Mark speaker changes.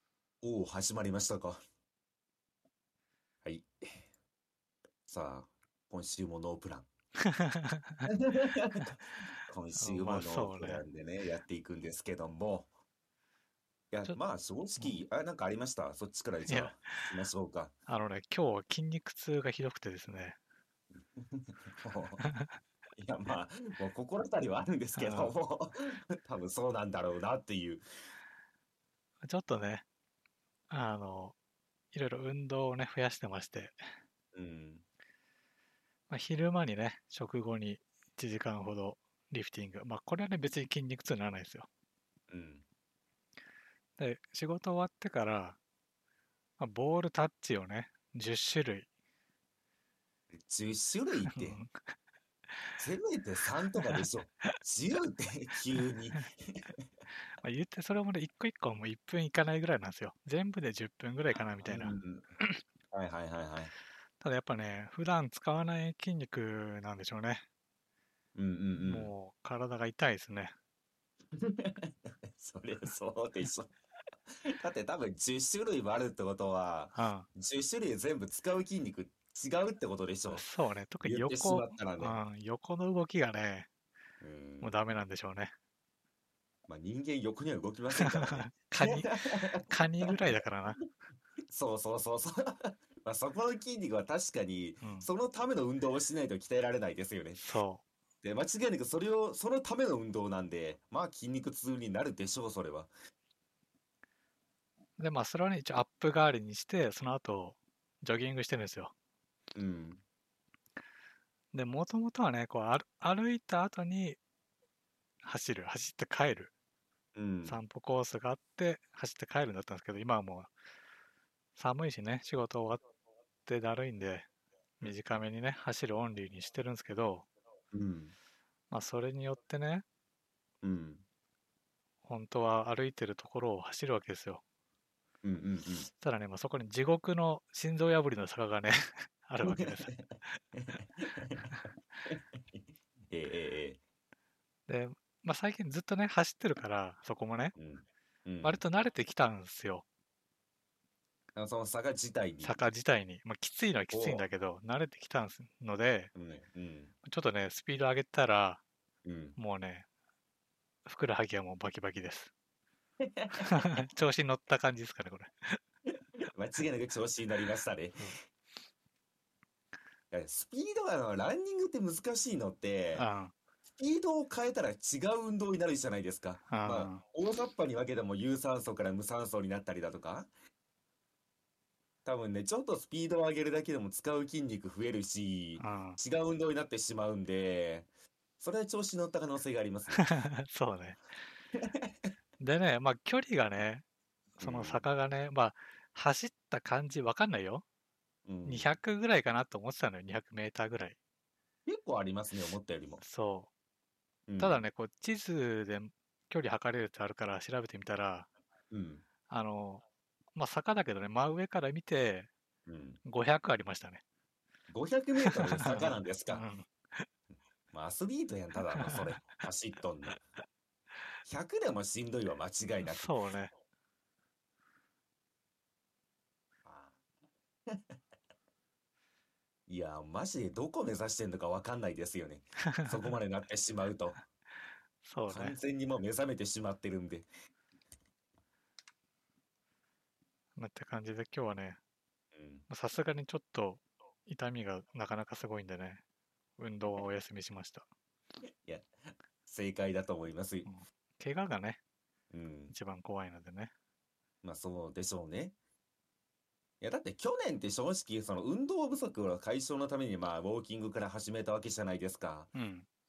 Speaker 1: おお、始まりましたか。はい。さあ、今週もノー プラン。今週
Speaker 2: ま
Speaker 1: も
Speaker 2: あ
Speaker 1: ノー
Speaker 2: そう
Speaker 1: プ
Speaker 2: ね。
Speaker 1: ランでね、やっていくんですけども。いや、
Speaker 2: ちょっ
Speaker 1: まあ、正
Speaker 2: と、うん、
Speaker 1: 直、あ、なんかありました。そっちから
Speaker 2: い
Speaker 1: じゃ
Speaker 2: や、
Speaker 1: あ、行きましょ うか。
Speaker 2: あのね、今日は筋肉痛がひどくてですね。
Speaker 1: もう、いや、まあ、もう心当たりはあるんです
Speaker 2: う
Speaker 1: けど
Speaker 2: ん、
Speaker 1: も、多分そうなんだろうなっていう。
Speaker 2: ちょっとね、あの、いろいろ運動をね、増やしてまして、
Speaker 1: うん。
Speaker 2: まあ、昼間にね、食後に1時間ほどリフティング。まあ、これはね、別に筋肉痛にならないですよ。
Speaker 1: うん。
Speaker 2: で、仕事終わってから、まあ、ボールタッチをね、10種類。
Speaker 1: 10種類って、 せめて3とかでしょ。10って急に。
Speaker 2: まあ言ってそれもね、一個一個もう1分いかないぐらいなんですよ。全部で10分ぐらいかなみ
Speaker 1: う
Speaker 2: たいな。
Speaker 1: ん。はいはいはいはい。
Speaker 2: ただやっぱね、普段使わない筋肉なんでしょうね。
Speaker 1: うんうんうん。
Speaker 2: もう体が痛いですね。
Speaker 1: そりゃそうでしょ。だって多分10種類もあるってことは、
Speaker 2: う
Speaker 1: 10種類全部使う筋肉違うってことでし
Speaker 2: ん。
Speaker 1: ょ。
Speaker 2: そうね、特に
Speaker 1: 言ってし
Speaker 2: 横、
Speaker 1: まったら
Speaker 2: う
Speaker 1: ね。
Speaker 2: ん、横の動きがね、
Speaker 1: う。
Speaker 2: もうんダメなんでしょうね。
Speaker 1: まあ人間横には動きませんからね。
Speaker 2: カニ、カニぐらいだからな。
Speaker 1: そうそうそうそう。 まあそこの筋肉は確かに、
Speaker 2: うん、
Speaker 1: そのための運動をしないと鍛えられないですよね。
Speaker 2: そ
Speaker 1: で、間違いなくそれを、そのための運動なんで、まあ筋肉痛になるでしょう、それは。
Speaker 2: う。で、まあそれはね、一応アップ代わりにして、その後、ジョギングしてるんですよ。
Speaker 1: うん。
Speaker 2: で、もともとはね、こう歩、歩いた後に走る、走って帰る。
Speaker 1: うん。
Speaker 2: 散歩コースがあって走って帰るんだったんですけど今はもう寒いしね仕事終わってだるいんで短めにね走るオンリーにしてるんですけど
Speaker 1: うん。
Speaker 2: まあそれによってね
Speaker 1: うん。
Speaker 2: 本当は歩いてるところを走るわけですよ
Speaker 1: うんうんうん。
Speaker 2: ただね、まあ、そこに地獄の心臓破りの坂がね あるわけです
Speaker 1: えええ
Speaker 2: で、まあ、最近ずっとね走ってるからそこもね
Speaker 1: えうんう
Speaker 2: 割
Speaker 1: ん
Speaker 2: と慣れてきたんですよ
Speaker 1: あのその坂自体に
Speaker 2: 坂自体に、まあ、きついのはきついん
Speaker 1: お
Speaker 2: だけど慣れてきたんですので
Speaker 1: うんうん
Speaker 2: ちょっとねスピード上げたら
Speaker 1: うん
Speaker 2: もうねふくらはぎはもうバキバキです。 調子に乗った感じですかね、これ。
Speaker 1: 間違いなく調子になりましたね
Speaker 2: うん。
Speaker 1: いやスピードがあのランニングって難しいのって
Speaker 2: あ
Speaker 1: スピードを変えたら違う運動になるじゃないですかまあ
Speaker 2: あ、
Speaker 1: 大雑把に分けても有酸素から無酸素になったりだとか多分ねちょっとスピードを上げるだけでも使う筋肉増えるし
Speaker 2: ああ。
Speaker 1: 違う運動になってしまうんでそれは調子に乗った可能性があります ね
Speaker 2: そうね。でね、まあ、距離がね、
Speaker 1: う
Speaker 2: その
Speaker 1: ん
Speaker 2: 坂がね、まあ、走った感じわかんないよ。
Speaker 1: うん、
Speaker 2: 200ぐらいかなと思ってたのよ、200メーターぐらい。
Speaker 1: 結構ありますね、思ったよりも。
Speaker 2: そうう。ただ
Speaker 1: ん、
Speaker 2: ね、こう、地図で距離測れるってあるから調べてみたら、
Speaker 1: うん、
Speaker 2: あの、まあ、坂だけどね、真上から見て
Speaker 1: うん。
Speaker 2: 500ありましたね。
Speaker 1: 500メートルで坂なんで す
Speaker 2: う
Speaker 1: か。
Speaker 2: ん。
Speaker 1: まあ、アスリートやん、ただの、それ。走っとんの。100でもしんどいは間違いなく。
Speaker 2: そうね。
Speaker 1: あ いや、マジでどこ目指してんのかわかんないですよね。そこまでなってしまうと。
Speaker 2: そう
Speaker 1: 完
Speaker 2: ね。
Speaker 1: 全にもう目覚めてしまってるんで。
Speaker 2: なって感じで今日はね、
Speaker 1: うん。
Speaker 2: まあさすがにちょっと痛みがなかなかすごいんでね、運動はお休みしました。
Speaker 1: いや、正解だと思います。
Speaker 2: うん、怪我がね、
Speaker 1: うん。
Speaker 2: 一番怖いのでね。
Speaker 1: まあ、そうでしょうね。いや、だって去年って正直、その運動不足の解消のために、まあ、ウォーキングから始めたわけじゃないですか。
Speaker 2: うん。